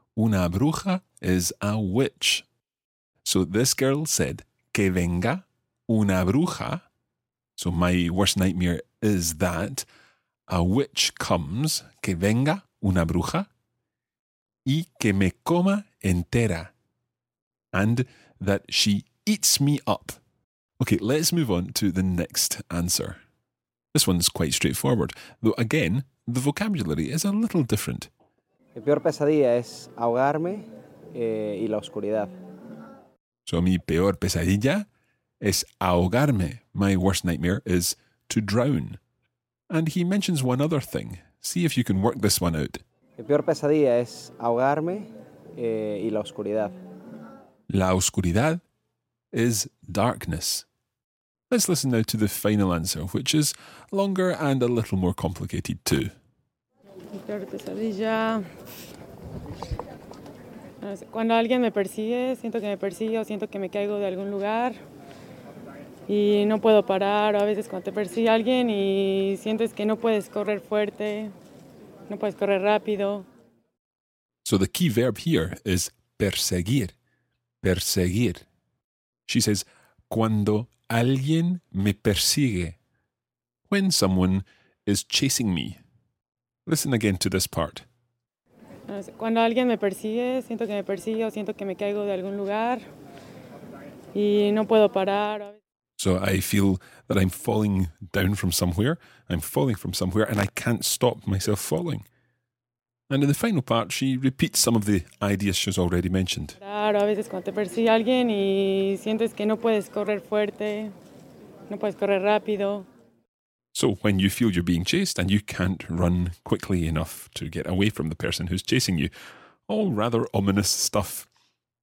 Una bruja is a witch. So this girl said, que venga una bruja. So my worst nightmare is that a witch comes, que venga una bruja, y que me coma entera. And that she eats me up. Okay, let's move on to the next answer. This one's quite straightforward, though again, the vocabulary is a little different. Mi peor pesadilla es ahogarme eh, y la oscuridad. So mi peor pesadilla es ahogarme. My worst nightmare is to drown. And he mentions one other thing. See if you can work this one out. Mi peor pesadilla es ahogarme eh, y la oscuridad. La oscuridad is darkness. Let's listen now to the final answer, which is longer and a little more complicated too. Pesadilla. Cuando alguien me persigue, siento que me persigue o siento que me caigo de algún lugar y no puedo parar. O a veces cuando te persigue alguien y sientes que no puedes correr fuerte, no puedes correr rápido. So the key verb here is perseguir. Perseguir. She says, cuando alguien me persigue. When someone is chasing me. Listen again to this part. Cuando alguien me persigue, siento que me persigue o siento que me caigo de algún lugar y no puedo parar. So I feel that I'm falling down from somewhere, I'm falling from somewhere, and I can't stop myself falling. And in the final part, she repeats some of the ideas she's already mentioned. Claro, a veces cuando te persigue alguien y sientes que no puedes correr fuerte, no puedes correr rápido. So when you feel you're being chased and you can't run quickly enough to get away from the person who's chasing you, all rather ominous stuff.